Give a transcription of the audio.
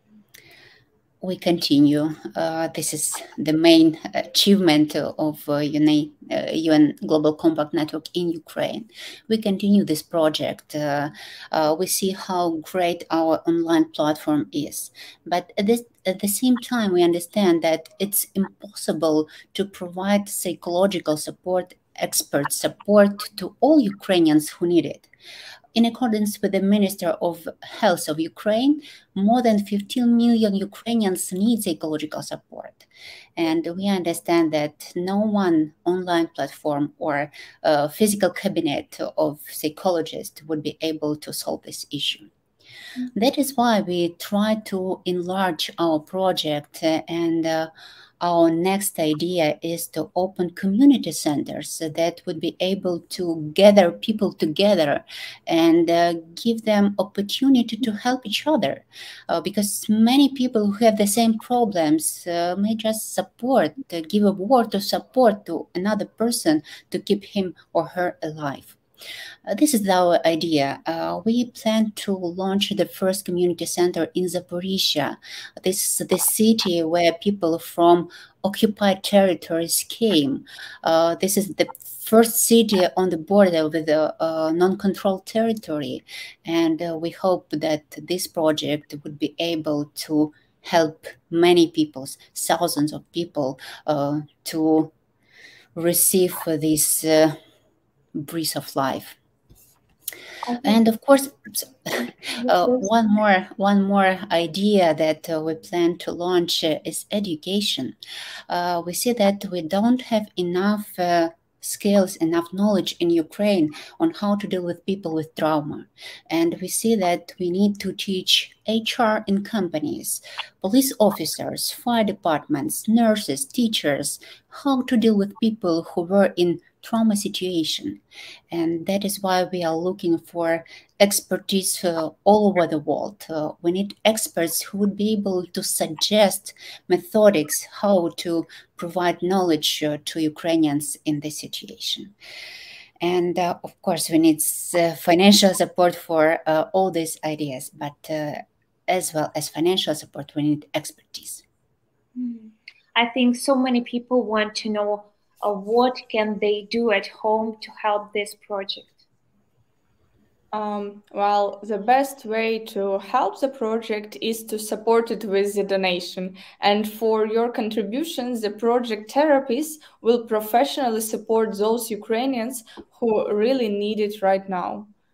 we continue. Uh, this is the main achievement of uh, UN, uh, UN, Global Compact Network in Ukraine. We continue this project. Uh, uh, we see how great our online platform is. But at, this, at the same time, we understand that it's impossible to provide psychological support, expert support to all Ukrainians who need it. In accordance with the Minister of Health of Ukraine, more than 15 million Ukrainians need ecological support. And we understand that no one online platform or physical cabinet of psychologists would be able to solve this issue. Mm-hmm. That is why we try to enlarge our project and uh, our next idea is to open community centers that would be able to gather people together and uh, give them opportunity to help each other. Uh, because many people who have the same problems uh, may just support uh, give a word of support to another person to keep him or her alive uh, this is our idea. Uh, we plan to launch the first community center in Zaporizhia. This is the city where people from occupied territories came. Uh, this is the first city on the border with a uh, non-controlled territory. And uh, we hope that this project would be able to help many people, thousands of people, uh, to receive this breeze of life. And of course, uh, one more one more idea that uh, we plan to launch uh, is education. Uh, we see that we don't have enough uh, skills, enough knowledge in Ukraine on how to deal with people with trauma. And we see that we need to teach HR in companies, police officers, fire departments, nurses, teachers, how to deal with people who were in trauma situation. And that is why we are looking for expertise uh, all over the world. Uh, we need experts who would be able to suggest methodics how to provide knowledge uh, to Ukrainians in this situation. And uh, of course, we need uh, financial support for uh, all these ideas, but as well as financial support, we need expertise. Hmm. I think so many people want to know uh, what can they do at home to help this project? Um, well, the best way to help the project is to support it with the donation. And for your contributions, the project therapists will professionally support those Ukrainians who really need it right now.